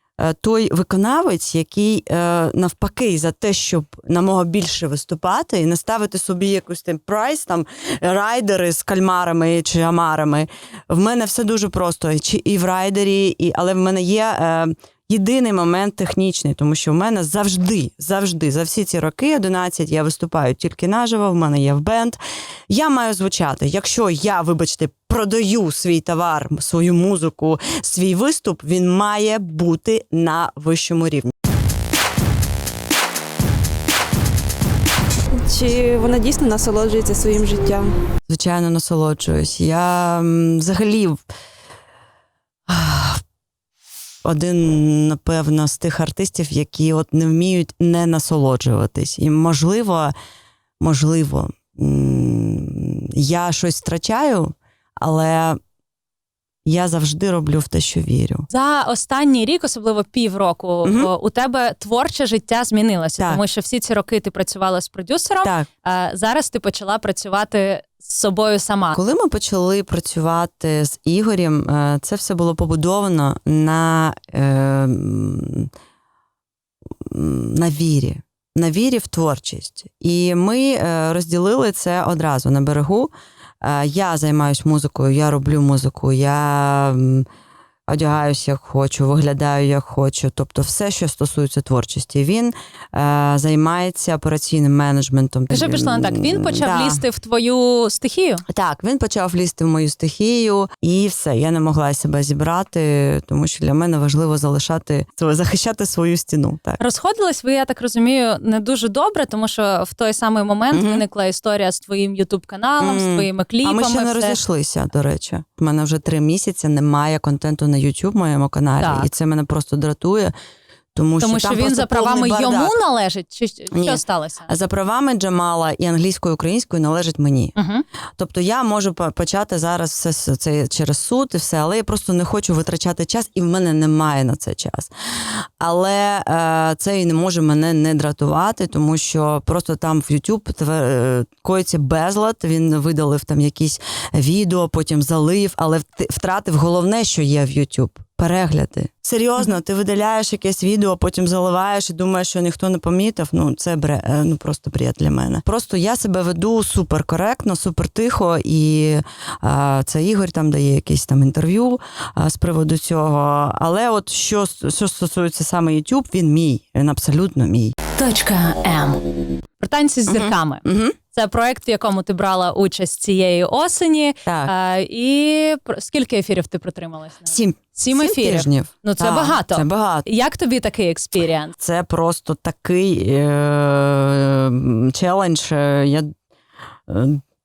Е, Той виконавець, який е, навпаки за те, щоб намога більше виступати і не ставити собі якийсь там прайс, там райдери з кальмарами чи амарами. В мене все дуже просто. І в райдері, і, але в мене є е, єдиний момент технічний, тому що в мене завжди, завжди, за всі ці роки, 11, я виступаю тільки наживо, в мене є в бенд. Я маю звучати. Якщо я, вибачте, продаю свій товар, свою музику, свій виступ, він має бути на вищому рівні. Чи вона дійсно насолоджується своїм життям? звичайно, насолоджуюсь. Я взагалі один, напевно, з тих артистів, які от не вміють не насолоджуватись. І можливо, можливо, я щось втрачаю, але я завжди роблю в те, що вірю. За останній рік, особливо півроку, о, у тебе творче життя змінилося, Так. тому що всі ці роки ти працювала з продюсером. Так. А зараз ти почала працювати з собою сама. Коли ми почали працювати з Ігорем, е, це все було побудовано на, е, на вірі. На вірі в творчість. І ми е, розділили це одразу на берегу. Я займаюся музикою, я роблю музику, я м, одягаюся як хочу, виглядаю як хочу. Тобто, все, що стосується творчості. Він е, займається операційним менеджментом. Ти вже пішла не так. Він почав Да. лізти в твою стихію. Так, він почав лізти в мою стихію, і все. Я не могла себе зібрати, тому що для мене важливо залишати захищати свою стіну. Так. Розходились ви, я так розумію, не дуже добре, тому що в той самий момент Мгм. виникла історія з твоїм ютуб каналом, з твоїми А кліпами. ми ще не все. розійшлися, до речі. У мене вже три місяці немає контенту на YouTube моєму каналі, Так. і це мене просто дратує. Тому, Тому що, що там він за правами йому належить, чи Ні. що сталося? За правами Джамала і англійською, і українською належить мені. Угу. Тобто я можу почати зараз все це через суд і все, але я просто не хочу витрачати час, і в мене немає на це час. Але е, це і не може мене не дратувати, тому що просто там в YouTube е, коїться безлад. Він видалив там якісь відео, потім залив, але втратив головне, що є в YouTube. Перегляди. Серйозно, ти видаляєш якесь відео, потім заливаєш і думаєш, що ніхто не помітив. Ну це бре, е, ну просто бред для мене. Просто я себе веду супер коректно, супер тихо, і а, це Ігор там дає якісь там інтерв'ю а, з приводу цього. Але от що, що стосується саме YouTube, він мій, він абсолютно мій. Точка М. Про танці з зірками. Угу. Це проект, в якому ти брала участь цієї осені. Так. А, і про- скільки ефірів ти протрималась? Сім, Сім ефірів. тижнів. Ну це Так, багато. Це багато. Як тобі такий експірієнс? Це просто такий е- челендж. е, Я...